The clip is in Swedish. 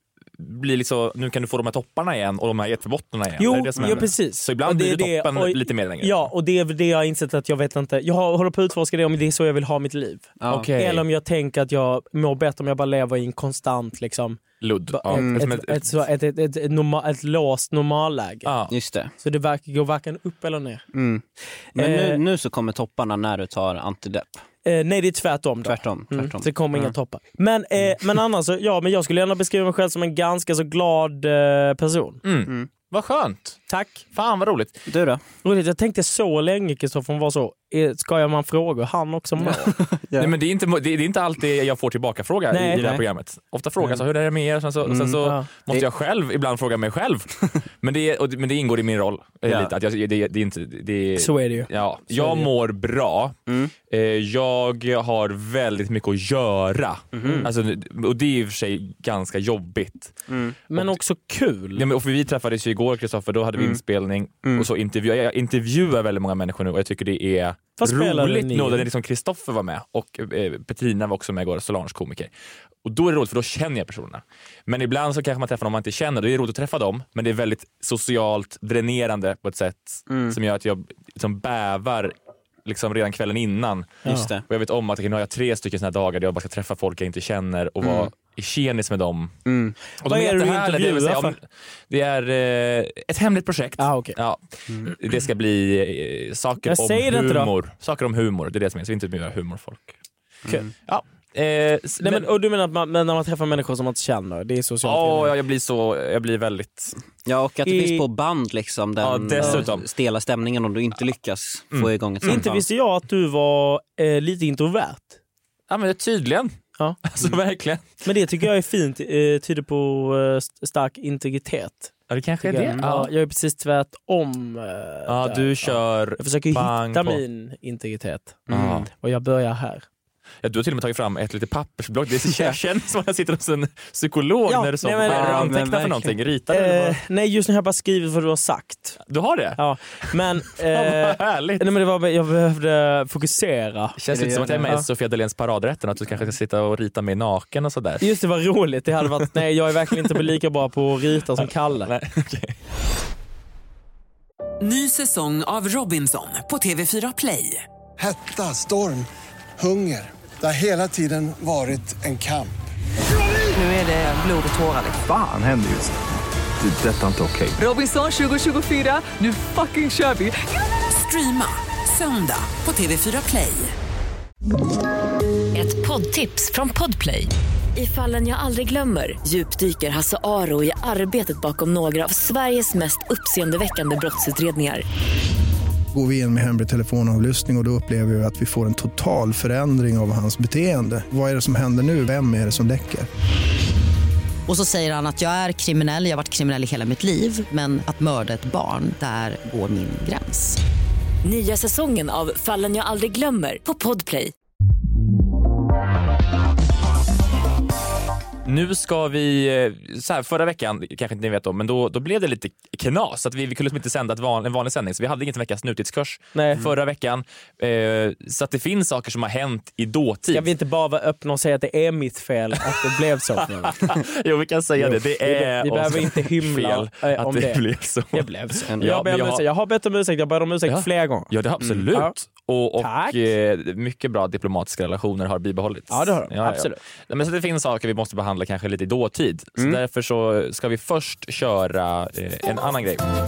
blir liksom, nu kan du få de här topparna igen och de här jättebottnarna igen. Jo, Är det det som ja, händer? precis. Så ibland Och blir är det toppen och- lite mer längre. Ja, och det är väl det jag har insett att jag vet inte. Jag har- håller på att utforska det om det är så jag vill ha mitt liv. Ja. Okej. Eller om jag tänker att jag mår bättre om jag bara lever i en konstant liksom, Ludd. ba- Ja. ett, Som ett, ett, så- ett, ett, ett, ett, norma, ett låst normalläge. ja. Just det. Så det verkar gå varken upp eller ner. Mm. Men nu, Eh. nu så kommer topparna när du tar antidepp. Eh, nej, det är tvärtom. Då. Tvärtom. tvärtom. Mm, så det kommer inga toppar. Men, Mm. eh, men annars, så, ja, men jag skulle gärna beskriva mig själv som en ganska så glad eh, person. Mm. Vad skönt. Tack. Fan vad roligt. Du då? Roligt, jag tänkte så länge Kristoffer hon var så, eh, ska jag man frågor? Han också mår. Ja. Nej, men det, är inte, det det är inte alltid jag får tillbaka-fråga i, Nej. Mm. i det här Nej. programmet. Ofta frågas jag hur är det med er? Sen så, sen så ja. måste jag själv ibland fråga mig själv. men, det, är- och, det- men det ingår i min roll. eh, Ja. Lite, att jag, det, det är inte, det, är- Så är det ju. Ja, Så är jag det ju. mår bra. Mm. Eh, Jag har väldigt mycket att göra. Alltså, och det är i och för sig ganska jobbigt. Men också kul. Mm. Ja, men, och för vi träffades ju igår Kristoffer, då hade vi inspelning och så intervjuar jag intervjuar väldigt många människor nu och jag tycker det är Vad spelade roligt ni? nu när liksom Kristoffer var med och eh, Petrina var också med igår, Solange komiker. Och då är det roligt för då känner jag personerna. Men ibland så kanske man träffar någon man inte känner, då är det roligt att träffa dem men det är väldigt socialt dränerande på ett sätt Mm. som gör att jag liksom bävar liksom redan kvällen innan. Just det. Och jag vet om att okej, nu har jag tre stycken såna här dagar där jag bara ska träffa folk jag inte känner och vara i tjenis med dem. Och de Mm. Vad är det du jättehärliga, det vill säga, intervjuar för? om- Det är eh, ett hemligt projekt. Ah, okej. ja. Det ska bli eh, saker Jag säger det om inte då. humor. Saker om humor, det är det som är. Så vi intervjuar humorfolk. Kul. Ja. Eh, s- Nej, men, men, och du menar att man, men när man träffar människor som man inte känner, det är socialt? Åh, menar ja, jag blir så, jag blir väldigt... Ja, och att det I- finns på band liksom den Ja, dessutom. Mm. eh, stela stämningen om du inte lyckas få igång ett jag. samtal. Inte visste jag att du var eh, lite introvert. Ja men tydligen. Ja. Alltså verkligen. Men det tycker jag är fint, eh, tyder på eh, st- stark integritet. Ja det kanske är tycker det. jag. Ja, Ja. jag är precis tvärtom. Eh, Ja, där. du kör... Jag försöker Bang hitta på. min integritet Mm. Ja. och jag börjar här. Ja, du har till och med tagit fram ett litet pappersblock. Det känns- känns som att jag sitter hos en psykolog Ja, när du sa nej, att men- du Ja, men antecknar för verkligen. någonting. Ritar du? eller Eh, vad? nej, just nu har jag bara skrivit vad du har sagt. Du har det? Ja, men, eh, Fan, nej, vad härligt. men det var, jag behövde fokusera. Känns Är lite det som att jag är med i gärna- Sofia Dalens paradrätten, att du kanske ska sitta och rita mig naken och sådär. Just det, var roligt. Det hade varit, nej, jag är verkligen inte lika bra på att rita som Kalle. Nej, okej. Ny säsong av Robinson på TV4 Play. Hetta, storm, hunger. Det har hela tiden varit en kamp. Nu är det blod och tårar. liksom. Fan händer just det. Det är detta inte okej. Robinson 2024, nu fucking kör vi! Streama söndag på TV4 Play. Ett poddtips från Podplay. I fallen jag aldrig glömmer djupdyker Hasse Aro i arbetet bakom några av Sveriges mest uppseendeväckande brottsutredningar. Går vi in med hemlig telefonavlyssning och, och då upplever vi att vi får en total förändring av hans beteende. Vad är det som händer nu? Vem är det som läcker? Och så säger han att jag är kriminell, jag har varit kriminell i hela mitt liv men att mörda ett barn, där går min gräns. Nya säsongen av Fallen jag aldrig glömmer på Podplay. Nu ska vi, eh, så här, förra veckan, kanske inte ni vet om, men då, då blev det lite knas. Att vi, vi kunde liksom inte sända ett van, en vanlig sändning, så vi hade ingen veckas nutidskurs Nej. förra veckan. Eh, så att det finns saker som har hänt i dåtid. Ska vi inte bara vara öppna och säga att det är mitt fel att det blev så? jo, vi kan säga det. Det är vi behöver Oskars inte hymla, fel eh, att om det, det. blev så. Det blev så. Ja, jag, ber om men jag- ursäkt. jag har bett om ursäkt, jag ber om ursäkt Ja. flera gånger. Ja, det har absolut. Mm. Ja. Och, Tack. och eh, mycket bra diplomatiska relationer har bibehållits. Ja, det har de. Absolut. Mm. Nej, men så det finns saker vi måste behandla kanske lite i dåtid. Så därför så ska vi först köra eh, en annan grej.